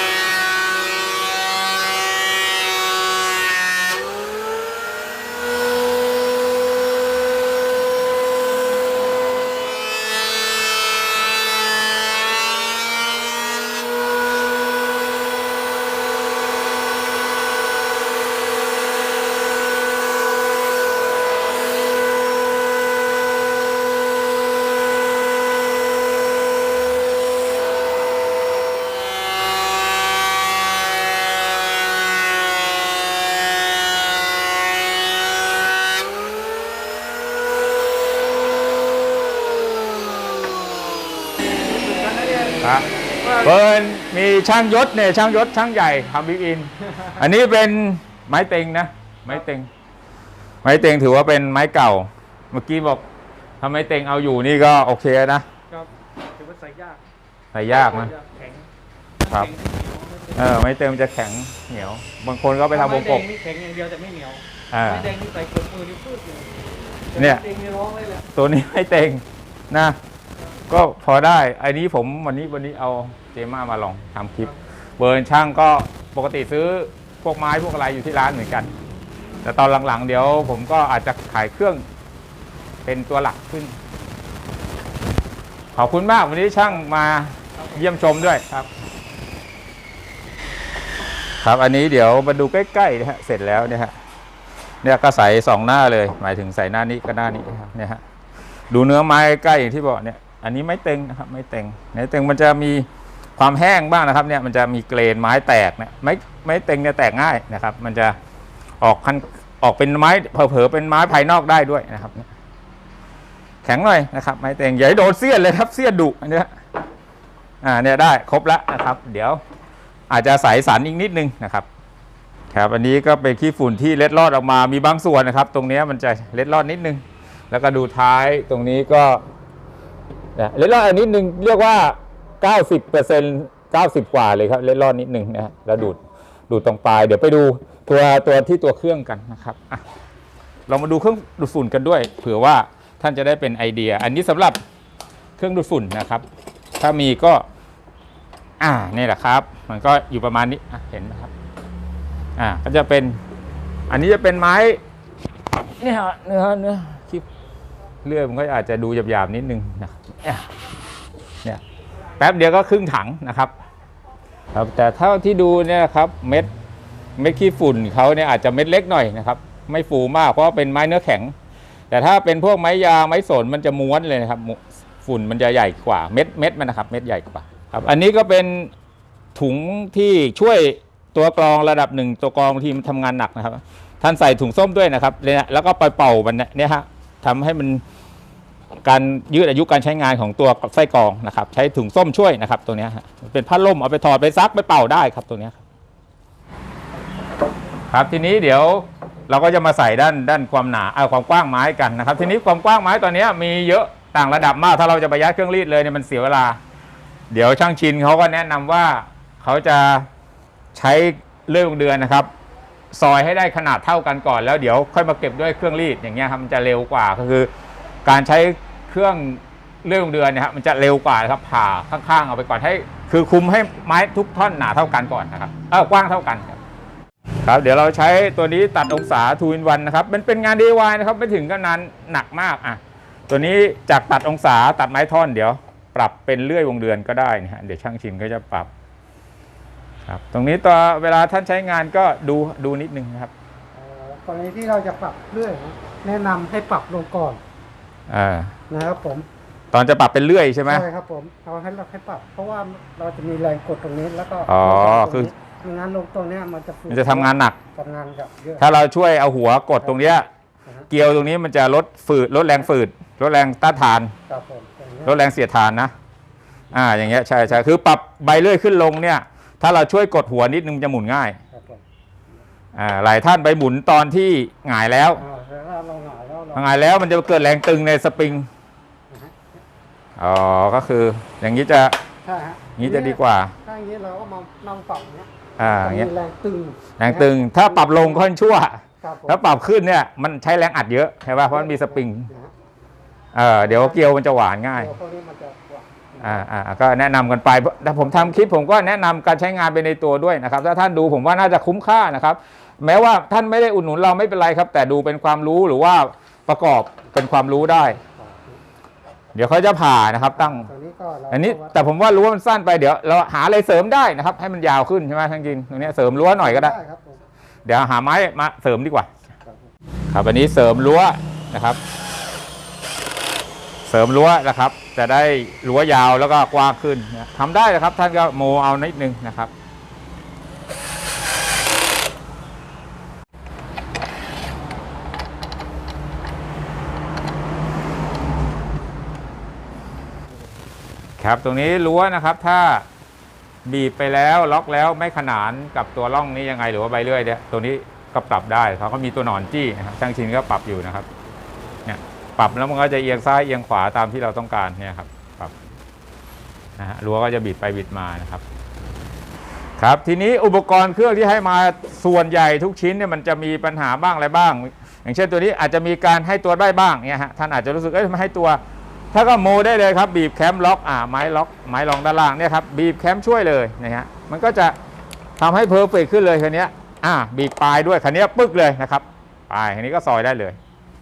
ครับ เบิร์นมีช่างยศเนี่ยช่างยศช่างใหญ่ทำบิ๊กอิน อันนี้เป็นไม้เต็งนะ ไม้เต็ง ไม้เต็งถือว่าเป็นไม้เก่า เมื่อกี้บอกทำไม้เต็งเอาอยู่นี่ก็โอเคนะครับถือว่าใส่ยากใส่ยากนะแข็งครับเออไม้เต็งมันจะแข็งเหนียว บางคนก็ไปทำวงกบไม้แดนี่แข็งอย่างเดียวแต่ไม่เหนียวอ่าไม้แดงนี่ใส่กดมือนี่พืดเลยเนี่ยเต็งนี่ร้องเลยแหละตัวนี้ไม่เต็งนะ ก็พอได้อันนี้ผมวันนี้วันนี้เอา เจม่ามาลองทำคลิป เบิร์นช่างก็ปกติซื้อพวกไม้พวกอะไรอยู่ที่ร้านเหมือนกัน แต่ตอนหลังๆ เดี๋ยวผมก็อาจจะขายเครื่องเป็นตัวหลักขึ้น ขอบคุณมากวันนี้ช่างมาเยี่ยมชมด้วยครับ ครับอันนี้เดี๋ยวมาดูใกล้ๆนะฮะเสร็จแล้วเนี่ยฮะเนี่ยก็ใส่สองหน้าเลย หมายถึงใส่หน้านี้ก็หน้านี้ครับเนี่ยฮะดูเนื้อไม้ใกล้อย่างที่บอกเนี่ย อันนี้ไม่เต็งนะครับไม่เต็งไม้เต็งมันจะมี ความแห้งบ้างนะครับเนี่ยมันจะมีเกรนไม้แตกเนี่ยไม้ไม้เต็งเนี่ยแตกง่ายนะครับ มันจะออกคันออกเป็นไม้เผลอๆเป็นไม้ภายนอกได้ด้วยนะครับ แข็งหน่อยนะครับไม้เต็งอย่าให้โดนเสี้ยนเลยครับเสี้ยนดุอันเนี้ยอ่าเนี่ยได้ครบแล้วนะครับ เดี๋ยวอาจจะใส่สารอีกนิดนึงนะครับครับอันนี้ก็เป็นขี้ฝุ่นที่เล็ดลอดออกมามีบางส่วนนะครับ ตรงเนี้ยมันจะเล็ดลอดนิดนึง แล้วก็ดูท้ายตรงนี้ก็เนี่ยเล็ดลอดอันนิดนึงเรียกว่า 90เปอร์เซ็นต์90 กว่าเลยครับเล็ดลอดนิดนึงนะฮะแล้วดูดดูดตรงปลาย เดี๋ยวไปดูตัวตัวที่ตัวเครื่องกันนะครับอะเรามาดูเครื่องดูดฝุ่นกันด้วย เผื่อว่าท่านจะได้เป็นไอเดีย อันนี้สำหรับเครื่องดูดฝุ่นนะครับ ถ้ามีก็ อ่านี่แหละครับ มันก็อยู่ประมาณนี้อะเห็นไหมครับ อ่าก็จะเป็น อันนี้จะเป็นไม้เนี่ยเนื้อเนื้อคลิปเลื่อยมันก็อาจจะดูหยาบๆนิดนึงนะครับเนี่ยเนี่ย แป๊บเดียวก็ครึ่งถังนะครับครับแต่เท่าที่ดูเนี่ยครับเม็ดเม็ดขี้ฝุ่นเขาเนี่ยอาจจะเม็ดเล็กหน่อยนะครับ ไม่ฟูมากเพราะเป็นไม้เนื้อแข็ง แต่ถ้าเป็นพวกไม้ยางไม้สนมันจะม้วนเลยนะครับ ฝุ่นมันจะใหญ่กว่าเม็ดเม็ดมันนะครับ เม็ดใหญ่กว่าครับอันนี้ก็เป็นถุงที่ช่วยตัวกรองระดับหนึ่งตัวกรองบางทีมันทำงานหนักนะครับ ท่านใส่ถุงส้มด้วยนะครับเนี่ยแล้วก็ไปเป่ามันเนี่ยเนี่ยฮะทำให้มัน การยืดอายุการใช้งานของตัวไส้กรองนะครับใช้ถุงส้มช่วยนะครับตัวนี้เป็นพัดลมเอาไปถอดไปซักไปเป่าได้ครับตัวนี้ครับครับทีนี้เดี๋ยวเราก็จะมาใส่ด้านด้านความหนาเอาความกว้างไม้กันนะครับ ทีนี้ความกว้างไม้ตอนนี้มีเยอะต่างระดับมาก ถ้าเราจะไปยัดเครื่องรีดเลยเนี่ยมันเสียเวลา เดี๋ยวช่างชินเขาก็แนะนำว่าเขาจะใช้เลื่อยวงเดือนนะครับซอยให้ได้ขนาดเท่ากันก่อนแล้วเดี๋ยวค่อยมาเก็บด้วยเครื่องรีดอย่างเงี้ยครับมันจะเร็วกว่าก็คือ การใช้ เครื่องเลื่อยวงเดือนนะครับมันจะเร็วกว่านะครับผ่าข้างๆเอาไปก่อนให้ คือคุมให้ไม้ทุกท่อนหนาเท่ากันก่อนนะครับเออกว้างเท่ากันครับครับ เดี๋ยวเราใช้ตัวนี้ตัดองศาทูอินวันนะครับมันเป็นงาน DIY นะครับไม่ถึงกับนานหนักมากอะตัวนี้จากตัดองศาตัดไม้ท่อนเดี๋ยว ปรับเป็นเลื่อยวงเดือนก็ได้นะฮะเดี๋ยวช่างชินก็จะปรับครับตรงนี้ต่อเวลาท่านใช้งานก็ดูดูนิดนึงนะครับเอ่อกรณีที่เราจะปรับเรื่อยนะแนะนำให้ปรับลงก่อน อ่านะครับผมตอนจะปรับเป็นเลื่อยใช่ไหม ใช่ครับผมเอาให้เราให้ปรับ เพราะว่าเราจะมีแรงกดตรงนี้แล้วก็อ๋อตรงนี้คือ ไม่งั้นลงตรงเนี้ยมันจะฝืมันจะทำงานหนัก ทำงานกับเยอะ ถ้าเราช่วยเอาหัวกดตรงเนี้ยนะฮะ เกลียวตรงนี้มันจะลดฝืดลดแรงฝืดลดแรงต้านทาน ครับผมอย่างเงี้ยลดแรงเสียดทานนะ อ่า อย่างเงี้ยใช่ใช่คือปรับใบเลื่อยขึ้นลงเนี่ย ถ้าเราช่วยกดหัวนิดนึงจะหมุนง่าย ครับผมอ่า หลายท่านไปหมุนตอนที่หงายแล้ว อ่าแล้วเราหงายแล้วเราหงายแล้วมันจะเกิดแรงตึงในสปริงนะฮะอ๋อก็คืออย่างนี้จะใช่ฮะอย่างนี้จะดีกว่าถ้าอย่างนี้เราก็มานั่งปรับเนี้ยอ่าอย่างเงี้ยมีแรงตึงแรงตึงถ้าปรับลงค่อนชั่วครับผมถ้าปรับขึ้นเนี่ยมันใช้แรงอัดเยอะใช่ป่ะเพราะมันมีสปริงนะฮะเออเดี๋ยวเกลียวมันจะหวานง่ายตัวพวกนี้มันจะกว่าอ่าอ่าก็แนะนำกันไปแต่ผมทำคลิปผมก็แนะนำการใช้งานไปในตัวด้วยนะครับ ถ้าท่านดูผมว่าน่าจะคุ้มค่านะครับ แม้ว่าท่านไม่ได้อุดหนุนเราไม่เป็นไรครับ แต่ดูเป็นความรู้หรือว่า ประกอบเป็นความรู้ได้ เดี๋ยวเขาจะผ่านะครับ ตั้ง ตัวนี้ก็เราอันนี้ก็วัดแต่ผมว่ารั้วมันสั้นไปเดี๋ยวเราหาอะไรเสริมได้นะครับ ให้มันยาวขึ้นใช่ไหมทั้งจริงตรงเนี้ยเสริมรั้วหน่อยก็ได้ครับผมเดี๋ยวหาไม้มาเสริมดีกว่า ครับผมครับอันนี้เสริมรั้วนะครับ เสริมรั้วนะครับ จะได้รั้วยาวแล้วก็กว้างขึ้นนะทำได้นะครับ ท่านก็โมเอานิดนึงนะครับ ครับ ตรงนี้รั้วนะครับถ้าบีบไปแล้วล็อกแล้วไม่ขนานกับตัวร่องนี้ยังไงหรือว่าใบเลื่อยเนี่ยตัวนี้ก็ปรับได้เขาก็มีตัวหนอนจี้นะครับช่างชินก็ปรับอยู่นะครับเนี่ยปรับแล้วมันก็จะเอียงซ้ายเอียงขวาตามที่เราต้องการเนี่ยครับปรับนะฮะรั้วก็จะบิดไปบิดมานะครับ ครับทีนี้อุปกรณ์เครื่องที่ให้มาส่วนใหญ่ทุกชิ้นเนี่ยมันจะมีปัญหาบ้างอะไรบ้าง อย่างเช่นตัวนี้อาจจะมีการให้ตัวได้บ้างเนี่ยฮะท่านอาจจะรู้สึกเอ้ยไม่ให้ตัว ถ้าก็โมได้เลยครับ บีบแคมล็อกอ่าไม้ล็อกไม้รองด้านล่างเนี่ยครับบีบแคมช่วยเลยนะฮะมันก็จะทำให้เพอร์เฟกขึ้นเลยคันนี้อ่าบีบปลายด้วยคันนี้ปึ๊กเลยนะครับปลายคันนี้ก็ซอยได้เลย